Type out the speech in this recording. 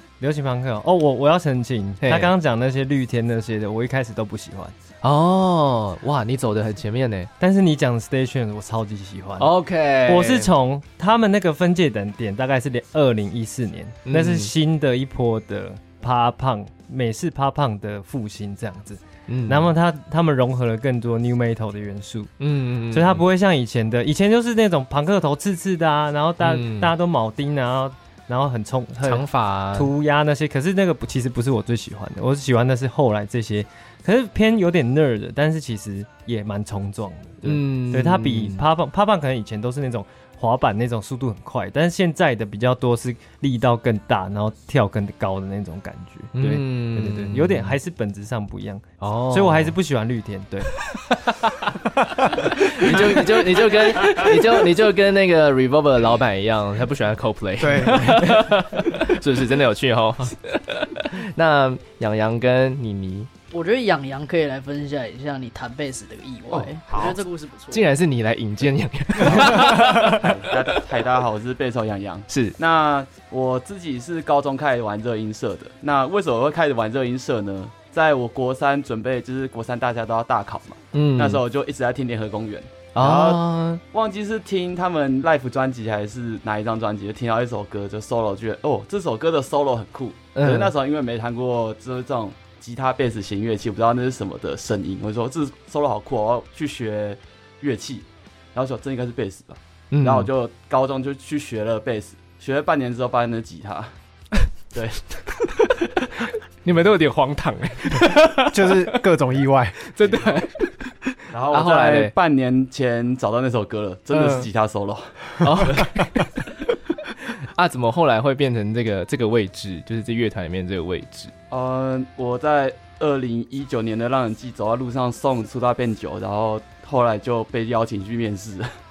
流行朋克哦，哦我我要澄清，嘿他刚刚讲那些绿天那些的，我一开始都不喜欢，哦，哇，你走的很前面呢。但是你讲 Station 我超级喜欢。哦 OK，我是从他们那个分界等点大概是连二零一四年，嗯那是新的一波的趴胖美式趴胖的复兴这样子。嗯然后他他们融合了更多 new metal 的元素，嗯所以它不会像以前的，以前就是那种朋克头刺刺的啊，然后大、嗯大家都铆钉，啊然后然后很冲很长发涂鸦那些。可是那个不其实不是我最喜欢的，我喜欢的是后来这些，可是偏有点 nerd，的但是其实也蛮冲撞的。对嗯对，它比趴棒趴棒可能以前都是那种滑板那种速度很快，但是现在的比较多是力道更大，然后跳更高的那种感觉。对，嗯对对对，有点还是本质上不一样，哦，所以我还是不喜欢绿天。对， 你就你就你就跟你就你就跟那个 Revolver 的老板一样，他不喜欢 CoPlay，对，是不是真的有趣哦？那杨洋跟妮妮，我觉得养羊可以来分享一下你弹贝斯的意外，我觉得这故事不错。哦竟然是你来引荐杨洋，大家嗨，大家好，我是贝手杨洋。是那我自己是高中开始玩热音社的。那为什么会开始玩热音社呢？在我国三准备，就是国三大家都要大考嘛，嗯那时候我就一直在听联合公园，啊，忘记是听他们 Life 专辑还是哪一张专辑，就听到一首歌就 solo，觉得哦这首歌的 solo 很酷。嗯可是那时候因为没弹过就是这种吉他、贝斯弦乐器，我不知道那是什么的声音，我就说这 solo 好酷哦，我要去学乐器。然后说这应该是贝斯吧，嗯然后我就高中就去学了贝斯，学了半年之后发现那是吉他。你们都有点荒唐哎，就是各种意外。真的然后啊我后来嘞嗯在半年前找到那首歌了，真的是吉他 solo。哦 啊，怎么后来会变成这个这个位置，就是这乐团里面这个位置？嗯，我在二零一九年的《浪人记》走在路上送苏大变酒，然后后来就被邀请去面试。